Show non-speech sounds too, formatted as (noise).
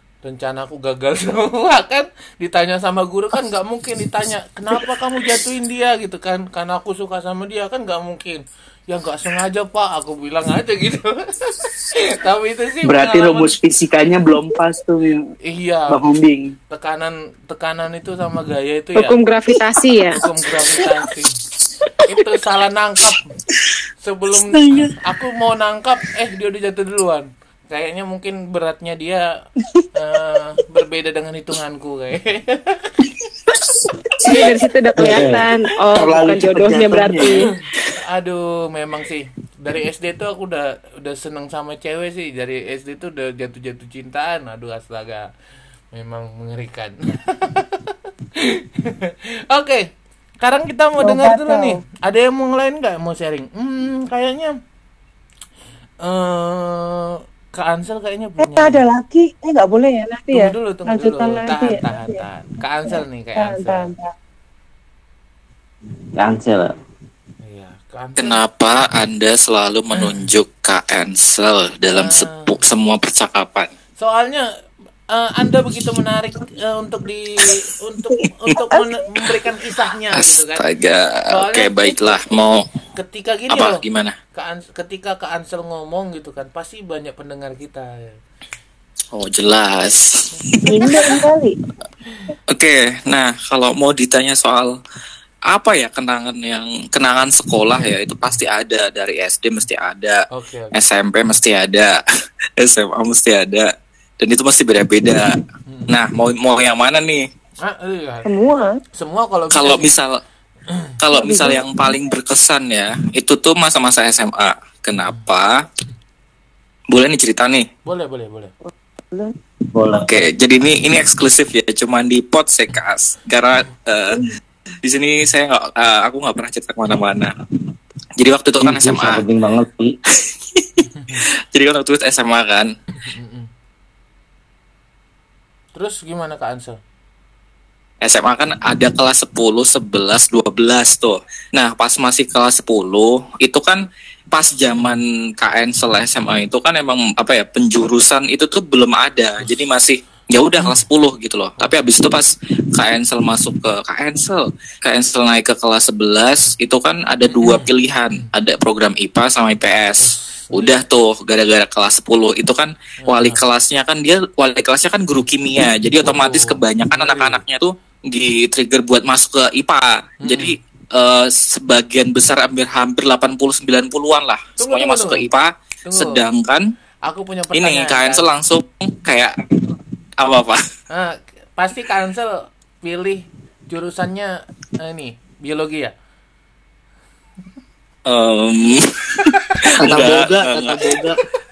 rencana aku gagal semua kan? Ditanya sama guru kan nggak mungkin ditanya kenapa kamu jatuhin dia? Gitu kan. Karena aku suka sama dia kan nggak mungkin ya nggak sengaja pak. Aku bilang aja gitu. (laughs) Tapi itu sih Berarti pengalaman- rumus fisikanya belum pas tuh iya. Bang Oming. tekanan tekanan itu sama gaya itu ya. Hukum gravitasi ya. hukum gravitasi. Itu salah nangkap. Sebelum aku mau nangkap eh dia udah jatuh duluan kayaknya mungkin beratnya dia (laughs) eh, berbeda dengan hitunganku kayak. Jadi dari situ udah kelihatan. Oh, Terlalu bukan jodohnya berarti. aduh memang sih. Dari SD tuh aku udah udah seneng sama cewek sih. Dari SD tuh udah jatuh-jatuh cintaan. Aduh astaga. Memang mengerikan. (laughs) Oke sekarang kita mau dengar dulu nih. Ada yang mau lain nggak? Mau sharing? Hmm kayaknya eh Kak Ansel kayaknya Eh, punya ada lagi. Eh, nggak boleh ya nanti tunggu ya. dulu tunggu Lanjutan dulu lagi tahan ya. tahan tahan Kak Ansel nih Kak Tahan, Ansel tahan, tahan. Cancel. iya Kak Ansel Kenapa Anda selalu menunjuk Kak Ansel dalam sepu- semua percakapan? soalnya eh, anda begitu menarik eh, untuk di untuk (laughs) untuk men- memberikan kisahnya gitu kan Astaga, oke Soalnya- baiklah. Mau ketika gini apa? loh Gimana? Ketika Kak Ansel ngomong gitu kan pasti banyak pendengar kita Oh jelas. Oke, nah kalau mau ditanya soal apa ya kenangan yang kenangan sekolah ya itu pasti ada dari SD mesti ada, oke oke SMP mesti ada, (laughs) SMA mesti ada, dan itu mesti beda-beda. Nah mau mau yang mana nih? ah, iya. Semua. semua kalau Kalau misal kalau misal yang paling berkesan ya itu tuh masa-masa SMA. Kenapa? Boleh nih cerita nih. Boleh, boleh, boleh. Boleh. Oke, jadi ini ini eksklusif ya, cuman di Podsekas. Karena eh, di sini saya nggak, eh, aku nggak pernah cerita ke mana-mana. Jadi waktu itu kan SMA. sangat penting banget sih. (laughs) Jadi kan waktu itu SMA kan. Terus gimana Kak Ansel? SMA kan ada kelas 10, 11, 12 tuh. Nah, pas masih kelas 10, itu kan pas zaman KN setelah SMA itu kan emang apa ya, penjurusan itu tuh belum ada. Jadi masih ya udah kelas 10 gitu loh. Tapi habis itu pas KNSel masuk ke KNSel, KNSel naik ke kelas 11, itu kan ada dua pilihan, ada program IPA sama IPS. Udah tuh gara-gara kelas 10 itu kan wali kelasnya kan dia wali kelasnya kan guru kimia. Jadi otomatis kebanyakan anak-anaknya tuh di trigger buat masuk ke IPA. Jadi eh, sebagian besar hampir hampir 80 90-an lah Tunggu, semuanya tunggu, masuk ke. IPA. Tunggu. Sedangkan Aku punya ini pertanyaan. KNSel langsung kayak apa-apa. Ah, pasti Kak Ansel pilih jurusannya eh, ini biologi ya? Em, (laughs) Tata Enggak, boga, enggak, tata boga.